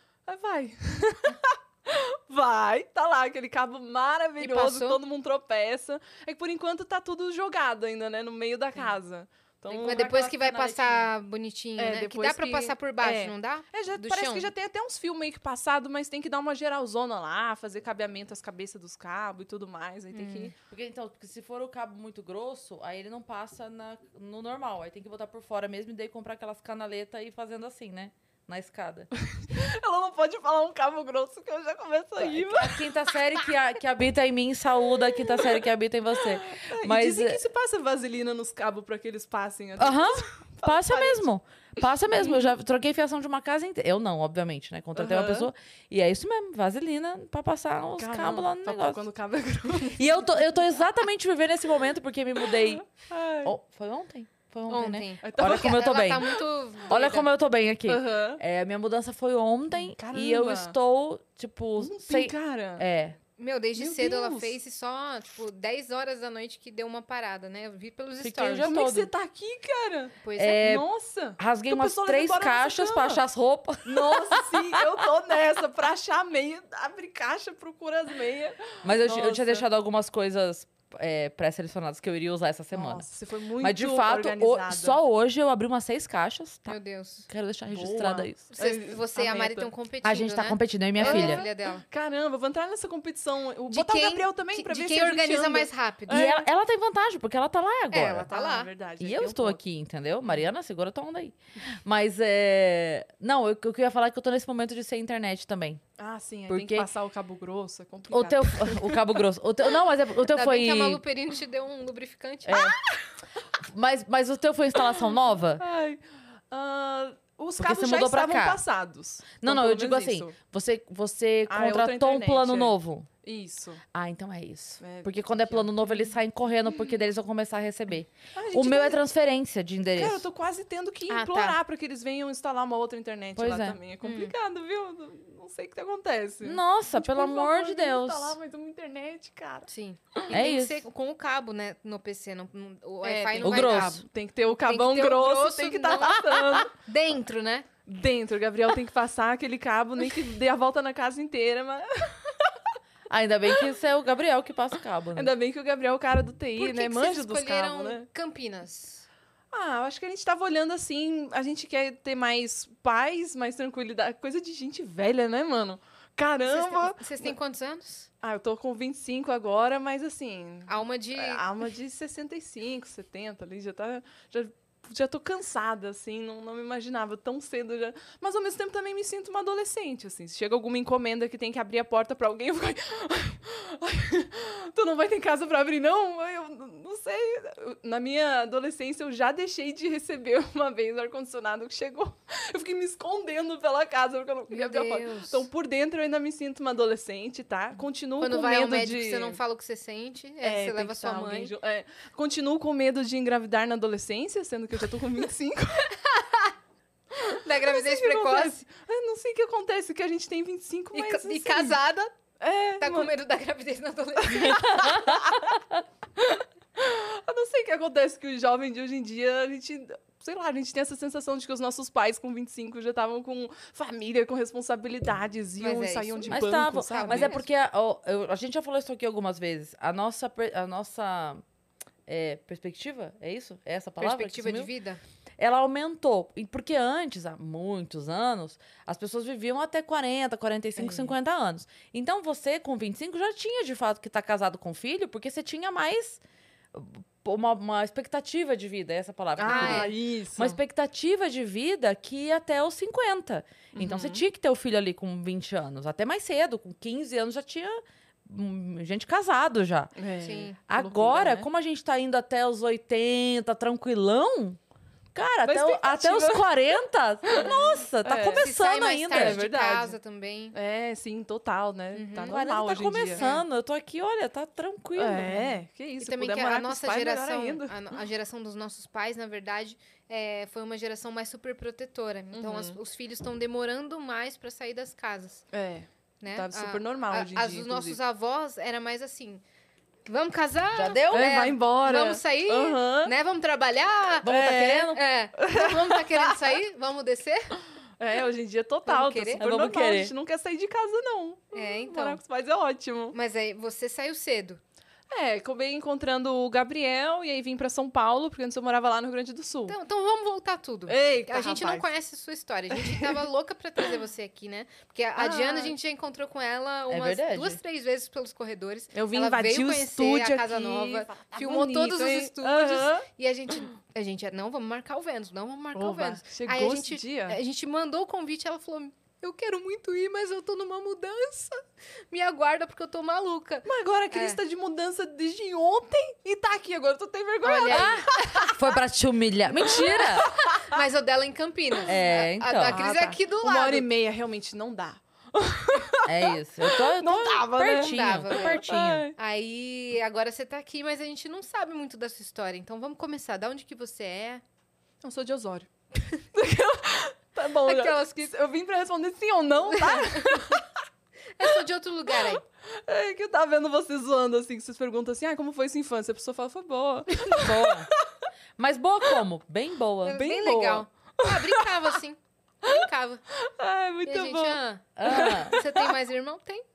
Aí vai. vai, tá lá, aquele cabo maravilhoso, todo mundo tropeça. É que por enquanto tá tudo jogado ainda, né, no meio da casa. Então, Tem Mas depois que vai passar bonitinho, É, né? Que dá pra que- passar por baixo, é. não dá? É, já, do parece chão. que já tem até uns fios meio que passado, mas tem que dar uma geralzona lá, fazer cabeamento às cabeças dos cabos e tudo mais. Aí tem Hum. que. Porque então, porque se for o cabo muito grosso, aí ele não passa na- no normal. Aí tem que botar por fora mesmo e daí comprar aquelas canaletas e ir fazendo assim, né? Na escada. Ela não pode falar um cabo grosso que eu já começo a rir. A quinta série que, a- que habita em mim, saúda a quinta série que habita em você. E Mas. dizem é- que se passa vaselina nos cabos pra que eles passem. Aham, passa parede. mesmo. Passa mesmo. Eu já troquei fiação de uma casa inteira. Eu não, obviamente, né? Contratei uma Aham. pessoa. E é isso mesmo, vaselina pra passar os Caramba, cabos lá no tá negócio. Quando o cabo é grosso. E eu tô, eu tô exatamente vivendo esse momento porque me mudei. Oh, foi ontem? Foi ontem, né? Ontem. Tá Olha bom. como eu tô Ela bem. tá muito Olha como eu tô bem aqui. Aham. É, a minha mudança foi ontem e eu Caramba. estou, tipo, Ontem, sem. cara. É. Meu, desde Meu cedo ela Deus. fez e só, tipo, 10 horas da noite que deu uma parada, né? Eu vi pelos Fiquei stories. já Como é que você tá aqui, cara? Pois é. É, Nossa! Rasguei umas três caixas pra achar as roupas. Nossa, sim, eu tô nessa. Pra achar meia, abre caixa, procura as meias. Mas eu, eu tinha deixado algumas coisas é, pré-selecionadas que eu iria usar essa semana. Nossa, você foi muito Mas de fato, o- só hoje eu abri umas seis caixas. Tá? Meu Deus. Quero deixar registrado Boa. isso. Você, você e a Mari estão competindo, A gente tá né? competindo, eu e minha e filha. filha dela. Caramba, vou entrar nessa competição. Vou De botar quem, o Gabriel também de, pra de ver quem se a gente organiza mais rápido. E ela, ela tem vantagem, porque ela tá lá agora. É, ela tá lá. Ah, verdade. E eu um estou ponto. aqui, entendeu? Mariana, segura tua onda aí. Mas é. Não, eu- eu ia falar é que eu tô nesse momento de ser internet também. Ah, sim, aí tem Porque- que passar o cabo grosso, é complicado. O teu. O cabo grosso. O teu, não, mas é- o teu Ainda foi. bem que a Malu Perini te deu um lubrificante. É. Mas, mas o teu foi instalação nova? Ai, ah, os Porque cabos já estavam cá. passados. Não, Então, não, eu digo assim. isso. Você, você Ah, é contratou um internet, plano é. novo. Isso. Ah, então é isso. É, Porque quando é plano novo, eles saem correndo, porque daí eles vão começar a receber. Ah, a O meu tá- é transferência de endereço. Cara, eu tô quase tendo que Ah, tá. implorar pra que eles venham instalar uma outra internet Pois lá é. também. É complicado, viu? Não- sei o que acontece. Nossa, Gente, pelo amor de Deus. instalar mais uma internet, cara. Sim. E É tem isso. que ser com o cabo, né? No PC. Não, não- o É, Wi-Fi tem não o vai grosso. dar. Tem que ter o cabão ter grosso, grosso, tem que estar não- passando. Dentro, né? Dentro, o Gabriel tem que passar aquele cabo, nem que dê a volta na casa inteira, mas Ainda bem que esse é o Gabriel que passa o cabo, né? ainda bem que o Gabriel é o cara do TI, Por que né? que Manja vocês dos cabos, né? Campinas? Ah, eu acho que a gente tava olhando assim, a gente quer ter mais paz, mais tranquilidade. Coisa de gente velha, né, mano? Caramba! Vocês têm quantos anos? Ah, eu tô com 25 agora, mas assim. Alma de. é, Alma de 65, 70 ali, já tá. Já, já tô cansada, assim, não, não me imaginava tão cedo já. Mas ao mesmo tempo também me sinto uma adolescente, assim. Se chega alguma encomenda que tem que abrir a porta pra alguém, eu fico. tu não vai ter casa pra abrir, não? Eu não sei. Na minha adolescência, eu já deixei de receber uma vez o ar-condicionado que chegou. Eu fiquei me escondendo pela casa, porque eu não queria abrir a porta. Então, por dentro, eu ainda me sinto uma adolescente, tá? Continuo Quando com vai ao medo médico, de... você não fala o que você sente, é, É, você leva sua alguém mãe. ju- é. Continuo com medo de engravidar na adolescência, sendo que eu já tô com 25. Da gravidez precoce. acontece. Eu não sei o que acontece, que a gente tem 25, E, mas ca- assim, e casada, É, tá com mano, medo da gravidez na adolescência. eu não sei o que acontece que o jovem de hoje em dia, a gente... Sei lá, a gente tem essa sensação de que os nossos pais com 25 já estavam com família, com responsabilidades, iam Mas e é saíam isso de Mas banco, tava. sabe? Mas é porque a, eu- a gente já falou isso aqui algumas vezes. A nossa, a nossa é, perspectiva, é isso? É essa palavra? Perspectiva de vida? Ela aumentou. Porque antes, há muitos anos, as pessoas viviam até 40, 45, É. 50 anos. Então você, com 25, já tinha de fato que estar casado com filho, porque você tinha mais. Uma, uma expectativa de vida, é essa palavra. que. Ah, isso. uma expectativa de vida que ia até os 50. Então você tinha que ter o filho ali com 20 anos, até mais cedo, com 15 anos já tinha gente casado já. É, Sim. Agora, loucura, né? como a gente tá indo até os 80, tranquilão, cara, até, o- até os 40, nossa, tá É. Começando mais ainda. tarde É de verdade. casa também. É, sim, total, né? Uhum. Tá 40 normal tá hoje em dia. começando, eu tô aqui, olha, tá tranquilo. É, que isso. E também que a nossa pais, geração, ainda. a, a geração dos nossos pais, na verdade, é, foi uma geração mais super protetora. Então, Uhum. as- os filhos estão demorando mais para sair das casas, É, né? tá A- super normal a- hoje em as dia, dos nossos avós era mais assim, vamos casar? Já deu? É, É, vai embora. Vamos sair? Aham. Né? Vamos trabalhar? Vamos tá É. querendo? É. Vamos tá querendo sair? Vamos descer? É, hoje em dia total, Vamos tá querer? super Vamos normal. A querer. gente não quer sair de casa, não. É, então. Morar com os pais é ótimo. Mas aí você saiu cedo. É, acabei encontrando o Gabriel e aí vim pra São Paulo, porque antes eu morava lá no Rio Grande do Sul. Então, então vamos voltar tudo. Eita, A gente não rapaz. conhece a sua história. A gente tava louca pra trazer você aqui, né? Porque a, Ah. Diana, a gente já encontrou com ela É umas verdade. duas, três vezes pelos corredores. Eu vim Ela invadir veio o conhecer estúdio a casa aqui, nova, tá filmou bonito, todos os hein? estúdios. Aham. E a gente, a gente, não, vamos marcar o Vênus, não vamos marcar o Oba, Vênus. chegou Aí a esse gente, dia? a gente mandou o convite, ela falou, eu quero muito ir, mas eu tô numa mudança. Me aguarda porque eu tô maluca. Mas agora a Cris É. tá de mudança desde ontem e tá aqui agora. Eu tô até vergonha. Olha. Foi pra te humilhar. Mentira! Mas o dela é em Campinas. É, A- então. A da Cris Ah, é tá. aqui do Uma lado. hora e meia realmente não dá. É isso. Eu tô, eu Não tô dava, né? pertinho. Não dava, tô né? pertinho. Ai. Aí, agora você tá aqui, mas a gente não sabe muito da sua história. Então vamos começar. Da onde que você é? Eu sou de Osório. tá bom, já. Aquelas que... Eu vim pra responder sim ou não, tá? Eu sou de outro lugar aí. É que eu tava vendo vocês zoando, assim, que vocês perguntam assim, ah, como foi sua infância? A pessoa fala, foi boa. Boa. Mas boa como? Bem boa. Bem Bem, boa. legal. Ah, brincava assim. Brincava. Ai, E muito a gente, bom. ah, Ah, você tem mais irmão? Tem.